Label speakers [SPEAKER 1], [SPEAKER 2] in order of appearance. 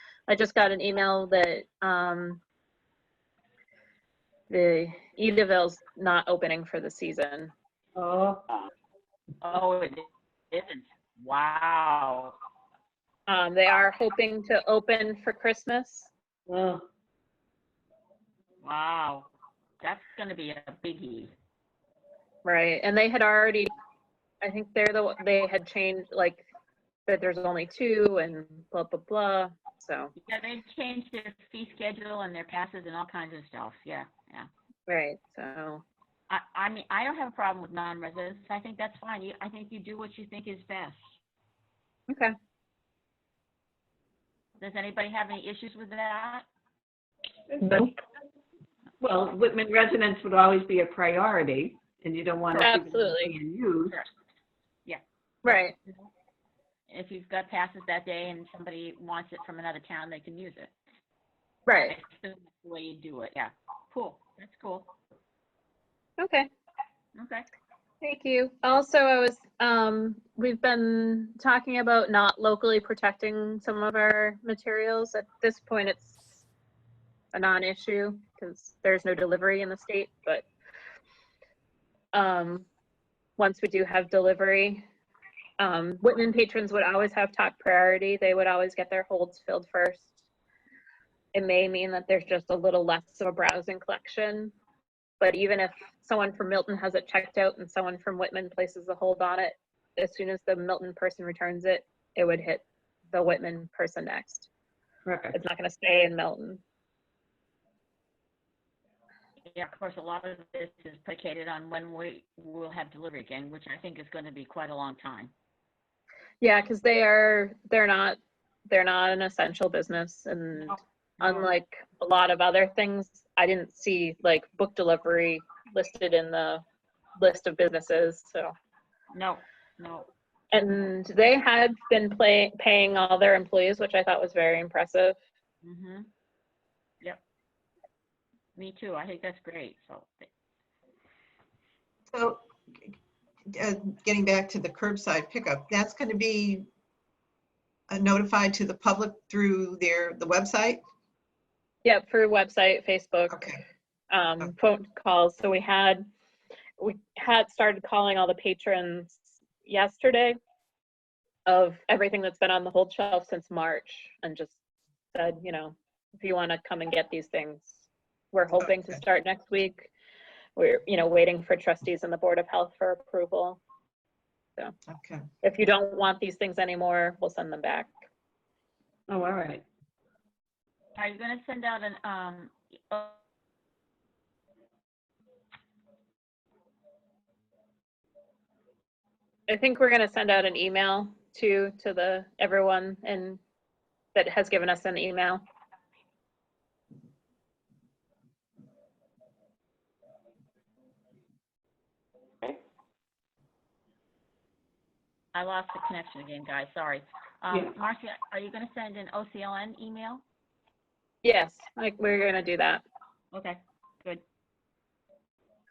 [SPEAKER 1] I just got an email that um, the Edaville's not opening for the season.
[SPEAKER 2] Oh,
[SPEAKER 3] Oh, it isn't. Wow.
[SPEAKER 1] Um, They are hoping to open for Christmas.
[SPEAKER 2] oh,
[SPEAKER 3] Wow. That's going to be a biggie.
[SPEAKER 1] Right, and they had already, I think they're the, one- they had changed, like, that there's only two and blah, blah, blah, so,
[SPEAKER 3] Yeah, they changed their fee schedule and their passes and all kinds of stuff. Yeah, yeah.
[SPEAKER 1] right, so,
[SPEAKER 3] I, I mean, I don't have a problem with non-residents. I think that's fine. You, I think you do what you think is best.
[SPEAKER 1] okay.
[SPEAKER 3] Does anybody have any issues with that?
[SPEAKER 2] nope. Well, Whitman residents would always be a priority, and you don't want to.
[SPEAKER 1] Absolutely.
[SPEAKER 2] And use.
[SPEAKER 1] Right,
[SPEAKER 3] If you've got passes that day and somebody wants it from another town, they can use it. I
[SPEAKER 1] right,
[SPEAKER 3] assume that's the way you do it. Yeah. Cool. That's cool.
[SPEAKER 1] okay,
[SPEAKER 3] Okay.
[SPEAKER 1] thank you. Also, I was, um, we've been talking about not locally protecting some of our materials. At this point, it's a non-issue, because there's no delivery in the state, but, um, once we do have delivery. Um, Whitman patrons would always have top priority. They would always get their holds filled first. It may mean that there's just a little less of a browsing collection. But even if someone from Milton has it checked out and someone from Whitman places a hold on it, as soon as the Milton person returns it, it would hit the Whitman person next.
[SPEAKER 2] Perfect.
[SPEAKER 1] It's not gonna stay in Milton.
[SPEAKER 3] Yeah, of course, a lot of this is predicated on when we will have delivery again, which I think is going to be quite a long time.
[SPEAKER 1] Yeah, because they are, they're not, they're not an essential business and unlike a lot of other things, I didn't see like book delivery listed in the list of businesses, so.
[SPEAKER 3] No, no.
[SPEAKER 1] And they had been play, paying all their employees, which I thought was very impressive.
[SPEAKER 3] hmm Yep. Me too. I think that's great. So,
[SPEAKER 4] So, uh, getting back to the curbside pickup, that's going to be uh, notified to the public through their, the website?
[SPEAKER 1] Yep, through website, Facebook.
[SPEAKER 4] Okay,
[SPEAKER 1] um,
[SPEAKER 4] Okay.
[SPEAKER 1] phone calls. So we had, we had started calling all the patrons yesterday of everything that's been on the hold shelf since March and just said, you know, if you want to come and get these things, we're hoping to
[SPEAKER 4] Okay.
[SPEAKER 1] start next week. We're, you know, waiting for trustees and the Board of Health for approval.
[SPEAKER 4] okay.
[SPEAKER 1] If you don't want these things anymore, we'll send them back.
[SPEAKER 2] Oh, all right.
[SPEAKER 3] are you going to send out an um? uh,
[SPEAKER 1] I think we're gonna send out an email to, to the, everyone and that has given us an email.
[SPEAKER 3] I lost the connection again, guys. Sorry.
[SPEAKER 2] Yeah.
[SPEAKER 3] Um, Marcia, are you going to send an OCLN email?
[SPEAKER 1] Yes, like, we're gonna do that.
[SPEAKER 3] Okay. Good.